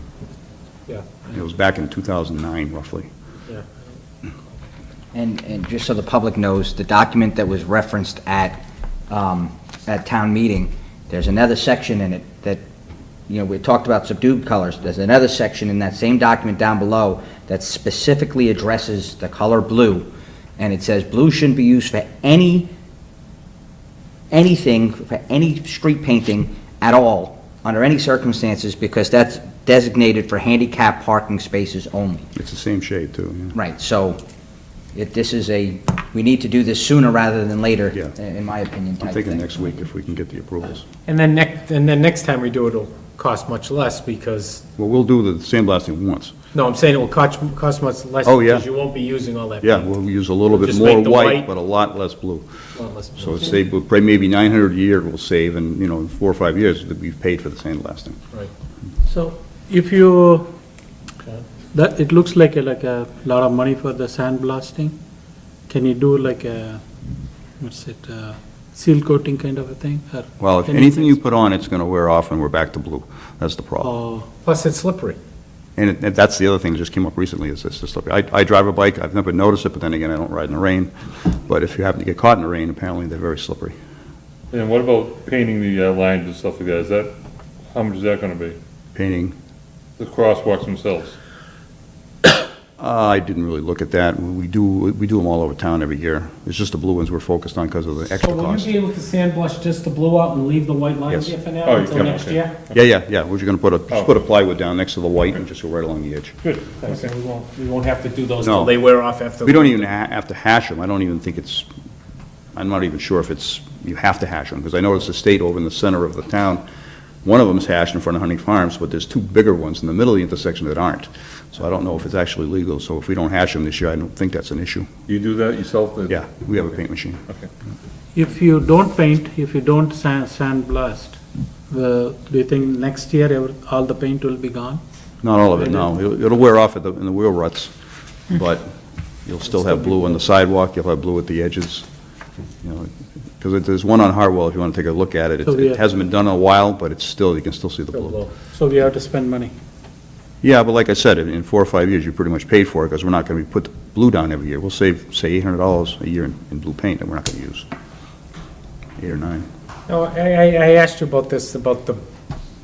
yeah, It was back in 2009 roughly. yeah. And, and just so the public knows, the document that was referenced at, um, at town meeting, there's another section in it that, you know, we talked about subdued colors. There's another section in that same document down below that specifically addresses the color blue. And it says, "Blue shouldn't be used for any anything, for any street painting at all, under any circumstances, because that's designated for handicap parking spaces only." It's the same shade, too, yeah. Right, so if this is a, we need to do this sooner rather than later, Yeah. in my opinion, I'm type thinking thing. next week if we can get the approvals. And then next, and then next time we do it, it'll cost much less, because, Well, we'll do the sandblasting once. no, I'm saying it will cost, cost much less. Oh, yeah. Because you won't be using all that. Yeah, paint. we'll use a little bit Just more make the white, white- but a lot less blue. Well, let's- So it's save, we'll pay maybe 900 a year we'll save, and, you know, in four or five years, that we've paid for the sandblasting. Right. So if you, that, it looks like, a- like a lot of money for the sandblasting. Can you do like a, what's it, uh, seal coating kind of a thing? or Well, if anything you put on, it's going to wear off, and we're back to blue. That's the problem. Oh, Plus, it's slippery. And it- and that's the other thing that just came up recently, is this, this, I I drive a bike, I've never noticed it, but then again, I don't ride in the rain. But if you happen to get caught in the rain, apparently they're very slippery. And what about painting the uh, lines and stuff like that, is that, how much is that gonna be? Painting, The crosswalks themselves? uh, I didn't really look at that. We do, we do them all over town every year. It's just the blue ones we're focused on because of the extra So will cost. you be able to sandblush just the blue out and leave the white lines Yes. here for Oh, now you until can, next okay. year? Yeah, yeah, yeah, we're just gonna put a, just Oh. put a plywood down next to the white and just go right along the edge. Good, So we won't, we won't have to do those till No. they wear off after. We don't e- even ha- have to hash them, I don't even think it's, I'm not even sure if it's, you have to hash them, because I noticed the state over in the center of the town, one of them's hashed in front of Hunting Farms, but there's two bigger ones in the middle of the intersection that aren't. So I don't know if it's actually legal, so if we don't hash them this year, I don't think that's an issue. You do that yourself? that- Yeah, we have a paint machine. if you don't paint, if you don't sand, sandblast, the, do you think next year ever, all the paint will be gone? Not all of it, no, It'll- it'll wear off at the, in the wheel ruts, but you'll still have blue on the sidewalk, you'll have blue at the edges, you know, because there's one on Hartwell, if you want to take a look at it, It's- So, yeah. it hasn't been done in a while, but it's still, you can Oh, still see the blue. So we have to spend money. Yeah, but like I said, in in four or five years, you pretty much paid for it, because we're not going to be put the blue down every year. We'll save, say, eight hundred dollars a year in, in blue paint that we're not going to use. Eight or nine. No, I, I, I asked you about this, about the,